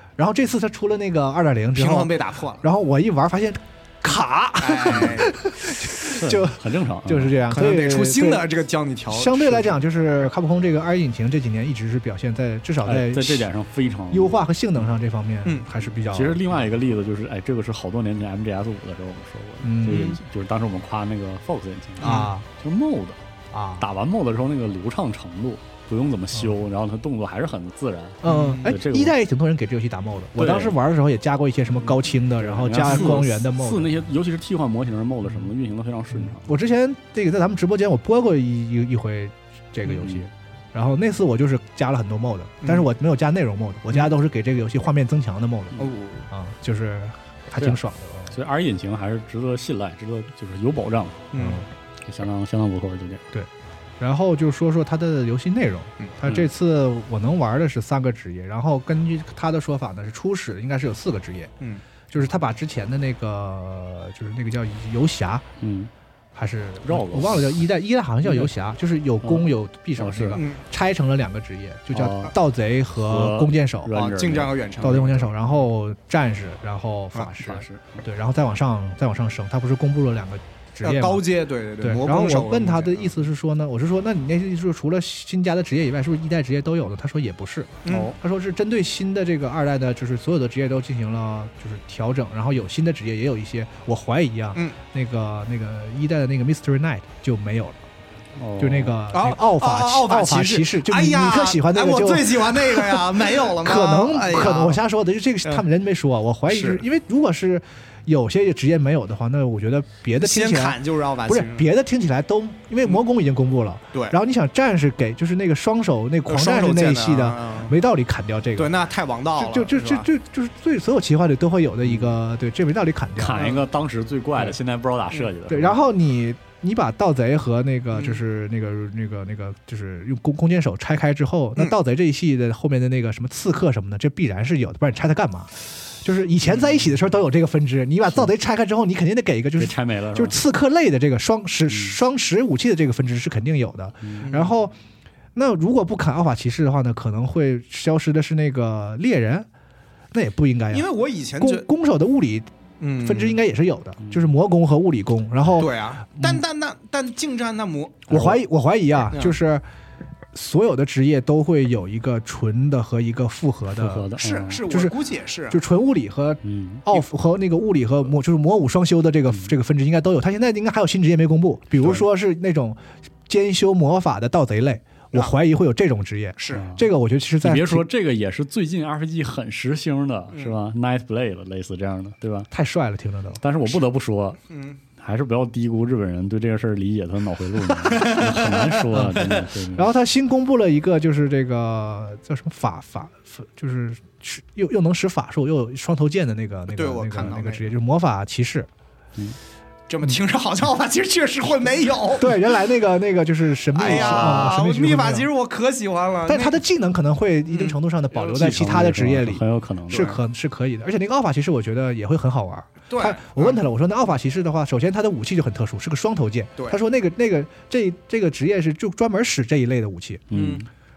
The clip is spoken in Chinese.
然后这次它出了那个二点零之平后衡，被打破了，然后我一玩发现卡。哎，是就很正常， 嗯就是这这样，可能得所以出新。对的这个教你调，相对来讲，就是卡普空这个 R 引擎这几年一直是表现在至少哎，在这在点上非常优。化和性能上这方面嗯，还是比较。其实另外一个例子就是，哎，这个是好多年前 MGS 五的时候我们说过的，嗯就是就是当时我们夸那个 Fox 引擎，啊就是 MOD 啊，嗯打完 MOD 的时候那个流畅程度不用怎么修，然后它动作还是很自然，嗯，哎对这，个一代也挺多人给这游戏打 mod 的。我对当时玩的时候也加过一些什么高清的，然后你看加四光源的嗯四 mod。那些，尤其是替换模型的 mod 什么的，运行的非常顺畅。我之前这个在咱们直播间我播过一一一回这个游嗯戏，然后那次我就是加了很多 mod，但是我没有加内容 mod，我加的都是给这个游戏画面增强的 mod 哦，啊，就是还嗯对啊挺爽的。所以 R 引擎还是值得信赖，值得就是有保障，嗯，相当相当不错，就这样。然后就说说它的游戏内容嗯。它这次我能玩的是三个职业，然后根据他的说法呢，是初始应该是有四个职业。嗯，就是他把之前的那个，就是那个叫游侠嗯，还是绕了我忘了叫一代，一代好像叫游侠，就是有弓有匕首哦是是吧？嗯，拆成了两个职业，就叫哦盗贼和和弓箭手，啊， Ranger 近战和远程，盗贼弓箭手，然后战士，然后啊法师法，师，对，然后再往上再往上升，他不是公布了两个职啊业吗刀？阶，对对对，魔然后弓手我问他的意思，思是说呢，我是说，那你那意思是除了新加的职业以外，是不是一代职业都有的？他说也不是，嗯，他说是针对新的这个二代的，就是所有的职业都进行了就是调整，然后有新的职业，也有一些我怀疑啊，嗯那个那个一代的那个 Mystery Knight 就没有了，哦就那个、那个奥法、哦奥法法骑骑士，就哎你呀，你特喜欢那哎个就我。最喜欢那个呀，没有了吗？ 可能哎呀可能我瞎说的，就这个嗯他们人没说啊，我怀疑就是是因为如果是有些职业没有的话，那我觉得别的听先起来砍就是奥法不骑是士，别的听起来都因为魔宫已经公布了，对，然后你想战士给就是那个双手那狂哎双战手士那剑一系的的，啊，没道理砍掉这个对，。那太王道了，就就是就吧嗯就就是最所有奇幻里都会有的一个，对，这没道理砍掉。砍一个当时最怪的，现在不知道咋设计的。嗯对，然后你你把盗贼和那个嗯就是那个那个那个就是用弓弓箭手拆开之后，那嗯盗贼这一系的后面的那个什么刺客什么的，这必然是有的，不然你拆它干嗯嘛？就是以前在一起的时候都有这个分支，你把盗贼拆开之后，你肯定得给一个就被是拆没了，就是吧刺客类的这个双嗯十双十武器的这个分支是肯定有的。嗯然后，那如果不砍奥法骑士的话呢，可能会消失的是那个猎人，那也不应该因哎呀。为我以前觉弓弓手的物理嗯分支应该也是有的，嗯就是魔弓和物理弓。然后对啊，但但但但近战那魔嗯我怀疑，我怀疑啊，嗯就是所有的职业都会有一个纯的和一个复合复合的，的是嗯是，就是我估计也是，就纯物理和。嗯，奥夫和那个物理和魔就是魔武双修的这个这个分支应该都有，他现在应该还有新职业没公布，比如对说是那种兼修魔法的盗贼类，我啊怀疑会有这种职业。是啊这个我觉得其实在你别说这个也是最近二十世纪很时兴的，是吧？Night Play 了，类似这样的，对吧？太帅了，听着都。但是我不得不说，嗯，还是不要低估日本人对这个事儿理解他的脑回路，你知道吗 很难说啊，真的。真的 然后他新公布了一个，就是这个叫什么法法，法就是使又又能使法术，又有双头剑的那个那个对我那看个到那那个个职业，就是魔法骑士。这么听着好像奥法其实确实会没有，嗯对，原来那个那个就是神秘 哎啊呀神，秘骑士密没法有其实我可喜欢了，但他那嗯的技能可能会一定程度上的保留在继承其他的职业这里个，很有可能的是可是可以的。而且那个奥法骑士，我觉得也会很好玩。对他，我问嗯他了，我说那奥法骑士的话，首先他的武器就很特殊，是个双头剑对。他说那个那个这这个职业是就专门使这一类的武器。嗯，